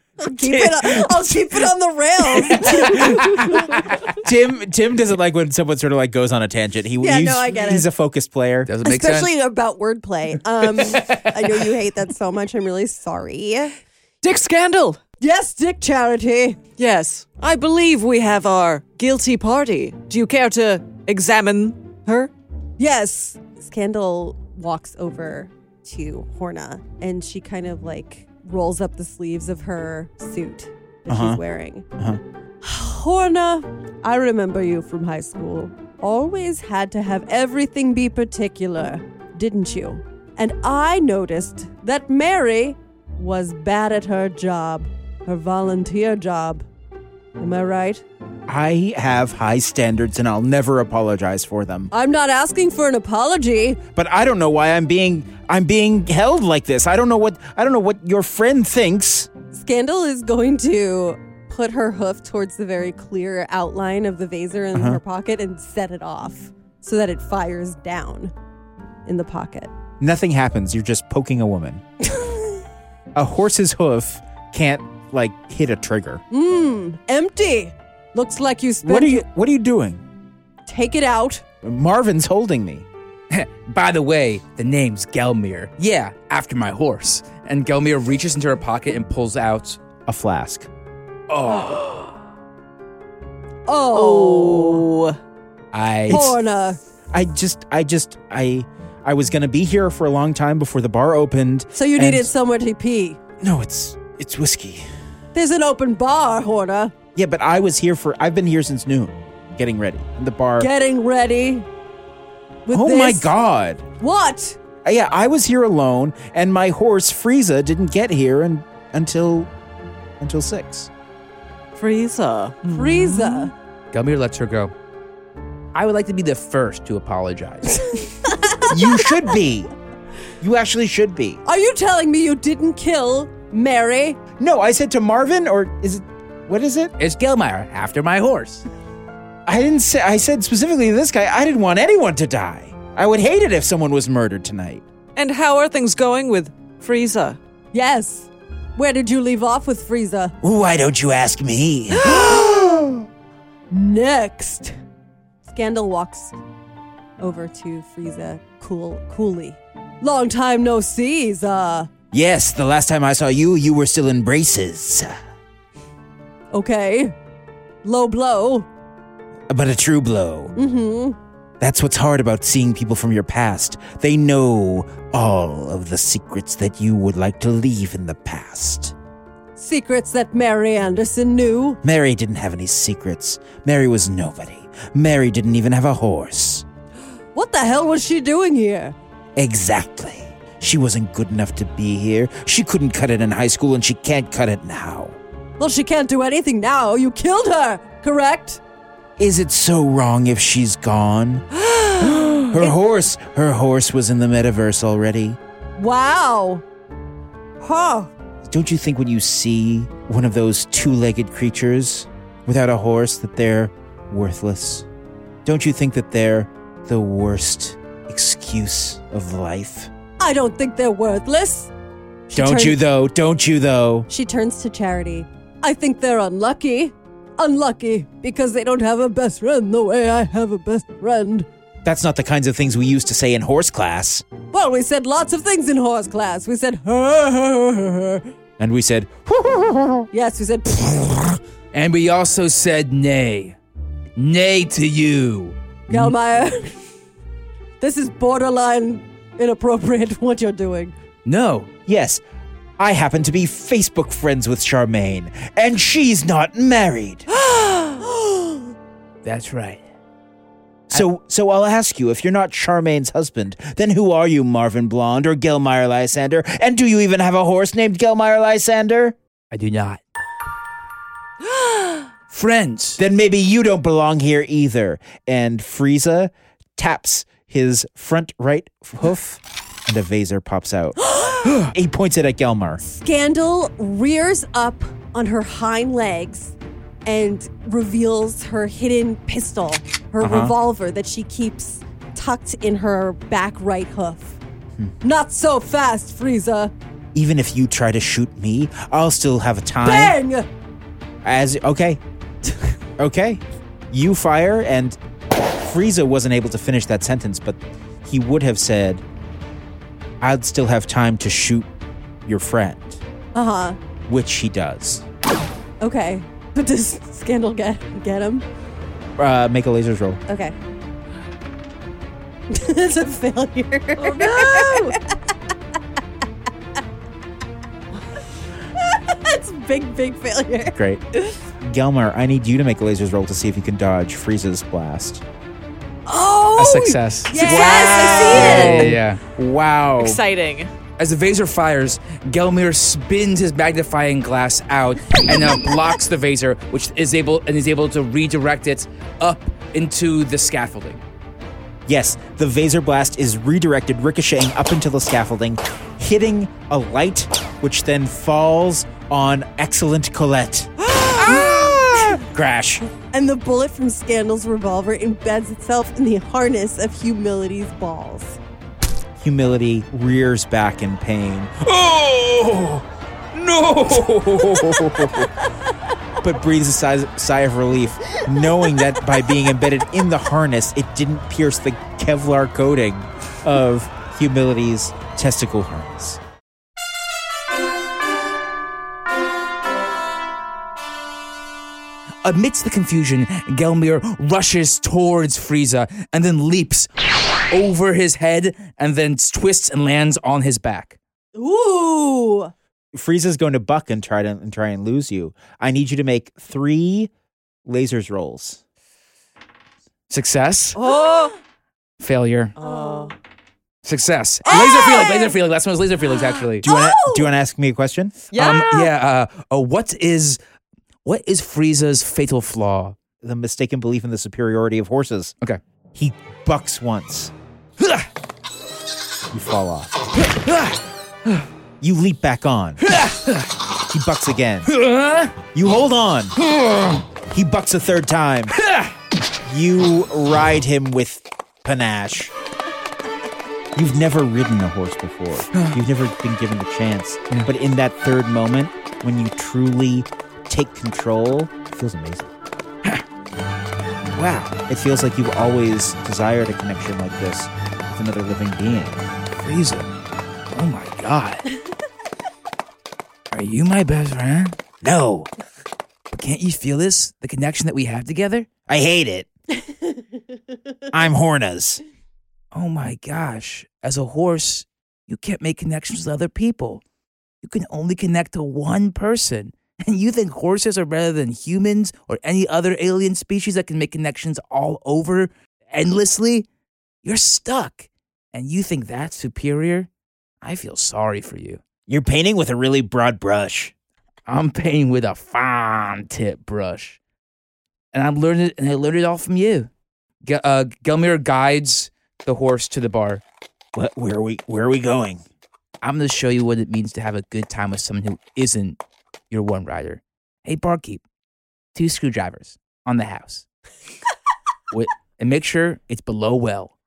I'll keep, it on, I'll keep it on the rails. Tim Tim doesn't like when someone sort of like goes on a tangent. He Yeah, he's, no, I get it. he's a focused player. Doesn't make Especially sense. about wordplay. Um, I know you hate that so much. I'm really sorry. Dick Scandal. Yes, Dick Charity. Yes. I believe we have our guilty party. Do you care to examine her? Yes. Scandal walks over to Horna and she kind of like rolls up the sleeves of her suit that Uh-huh. she's wearing. Uh-huh. Horna, I remember you from high school. Always had to have everything be particular, didn't you? And I noticed that Mary was bad at her job, her volunteer job. Am I right? I have high standards and I'll never apologize for them. I'm not asking for an apology. But I don't know why I'm being I'm being held like this. I don't know what I don't know what your friend thinks. Scandal is going to put her hoof towards the very clear outline of the vaser in Uh-huh. her pocket and set it off so that it fires down in the pocket. Nothing happens. You're just poking a woman. a horse's hoof can't like hit a trigger. Mmm, empty. Looks like you spent. What are you what are you doing? Take it out. Marvin's holding me. By the way, the name's Gelmir. Yeah, after my horse. And Gelmir reaches into her pocket and pulls out. A flask. Oh, Oh, I. Horna. I just I just I I was gonna be here for a long time before the bar opened. So you and- needed somewhere to pee. No, it's it's whiskey. There's an open bar, Horna. Yeah, but I was here for I've been here since noon, getting ready. And the bar Getting ready. With Oh my this- god. Uh, What? Yeah, I was here alone, and my horse Frieza didn't get here and, until until six. Frieza. Frieza. Gelmir lets her go. I would like to be the first to apologize. you should be. You actually should be. Are you telling me you didn't kill Mary? No, I said to Marvin, or is it what is it? it's Gelmir, after my horse. I didn't say. I said specifically to this guy. I didn't want anyone to die. I would hate it if someone was murdered tonight. And how are things going with Frieza? Yes. Where did you leave off with Frieza? Why don't you ask me? Next. Scandal walks over to Frieza cool coolly. Long time no sees, uh. yes, the last time I saw you, you were still in braces. Okay. Low blow. But a true blow. Mm-hmm. That's what's hard about seeing people from your past. They know all of the secrets that you would like to leave in the past. Secrets that Mary Anderson knew. Mary didn't have any secrets. Mary was nobody. Mary didn't even have a horse. What the hell was she doing here? Exactly. She wasn't good enough to be here. She couldn't cut it in high school and she can't cut it now. Well, she can't do anything now. You killed her, correct? Is it so wrong if she's gone? Her horse, her horse was in the metaverse already. Wow. Huh. Don't you think when you see one of those two-legged creatures without a horse that they're worthless? Don't you think that they're the worst excuse of life? I don't think they're worthless. She Don't turns- you though? Don't you though? She turns to Charity. I think they're unlucky. Unlucky because they don't have a best friend the way I have a best friend. That's not the kinds of things we used to say in horse class. Well, we said lots of things in horse class. We said, her, her, her, her. And we said, yes, we said, And we also said nay. Nay to you. Galmeyer, this is borderline inappropriate what you're doing. No. Yes, I happen to be Facebook friends with Charmaine, and she's not married. That's right. so, so I'll ask you: if you're not Charmaine's husband, then who are you, Marvin Blonde or Gelmeyer Lysander? And do you even have a horse named Gelmeyer Lysander? I do not. Friends. Then maybe you don't belong here either. And Frieza taps his front right hoof, and a vaser pops out. he points it at Gelmar. Scandal rears up on her hind legs and reveals her hidden pistol, her revolver that she keeps tucked in her back right hoof. Not so fast, Frieza. Even if you try to shoot me, I'll still have a time. Bang! As okay, okay, you fire and Frieza wasn't able to finish that sentence, but he would have said, "I'd still have time to shoot your friend," Uh huh. which he does. Okay. But does Scandal get get him? Uh, make a lasers roll. Okay. That's a failure. That's a big, big failure. Great, Gelmar. I need you to make a lasers roll to see if you can dodge Frieza's blast. Oh! A success. Yes, I see it! yeah. Wow. Exciting. As the Vaser fires, Gelmir spins his magnifying glass out and now blocks the Vaser, which is able and is able to redirect it up into the scaffolding. Yes, the Vaser Blast is redirected, ricocheting up into the scaffolding, hitting a light, which then falls on excellent Colette. Ah! Crash. And the bullet from Scandal's revolver embeds itself in the harness of humility's balls. Humility rears back in pain, Oh no! but breathes a sigh, sigh of relief, knowing that by being embedded in the harness, it didn't pierce the Kevlar coating of humility's testicle harness. Amidst the confusion, Gelmir rushes towards Frieza uh, and then leaps over his head and then twists and lands on his back. Ooh! Frieza's going to buck and try to and try and lose you. I need you to make three lasers rolls. Success. Oh, Failure. oh. Success. Laser Felix. Laser Felix. That's one was Laser Felix, actually. Do you want to do you want to ask me a question? yeah. Um, yeah. Uh, uh, what is what is Frieza's fatal flaw? The mistaken belief in the superiority of horses. Okay. He bucks once. You fall off. You leap back on. He bucks again. You hold on. He bucks a third time. You ride him with panache. You've never ridden a horse before. You've never been given the chance. But in that third moment, when you truly take control, it feels amazing. wow. It feels like you've always desired a connection like this with another living being. Frieza. Oh my god. Are you my best friend? No. But can't you feel this? The connection that we have together? I hate it. I'm Hornas. Oh my gosh. As a horse, you can't make connections with other people. You can only connect to one person. And you think horses are better than humans or any other alien species that can make connections all over endlessly? You're stuck. And you think that's superior? I feel sorry for you. You're painting with a really broad brush. I'm painting with a fine tip brush, and I'm learning, and I learned it all from you. G- uh, Gelmir guides the horse to the bar. What, where are we? Where are we going? I'm going to show you what it means to have a good time with someone who isn't your one rider. Hey, barkeep, two screwdrivers on the house. Wi- and make sure it's below well.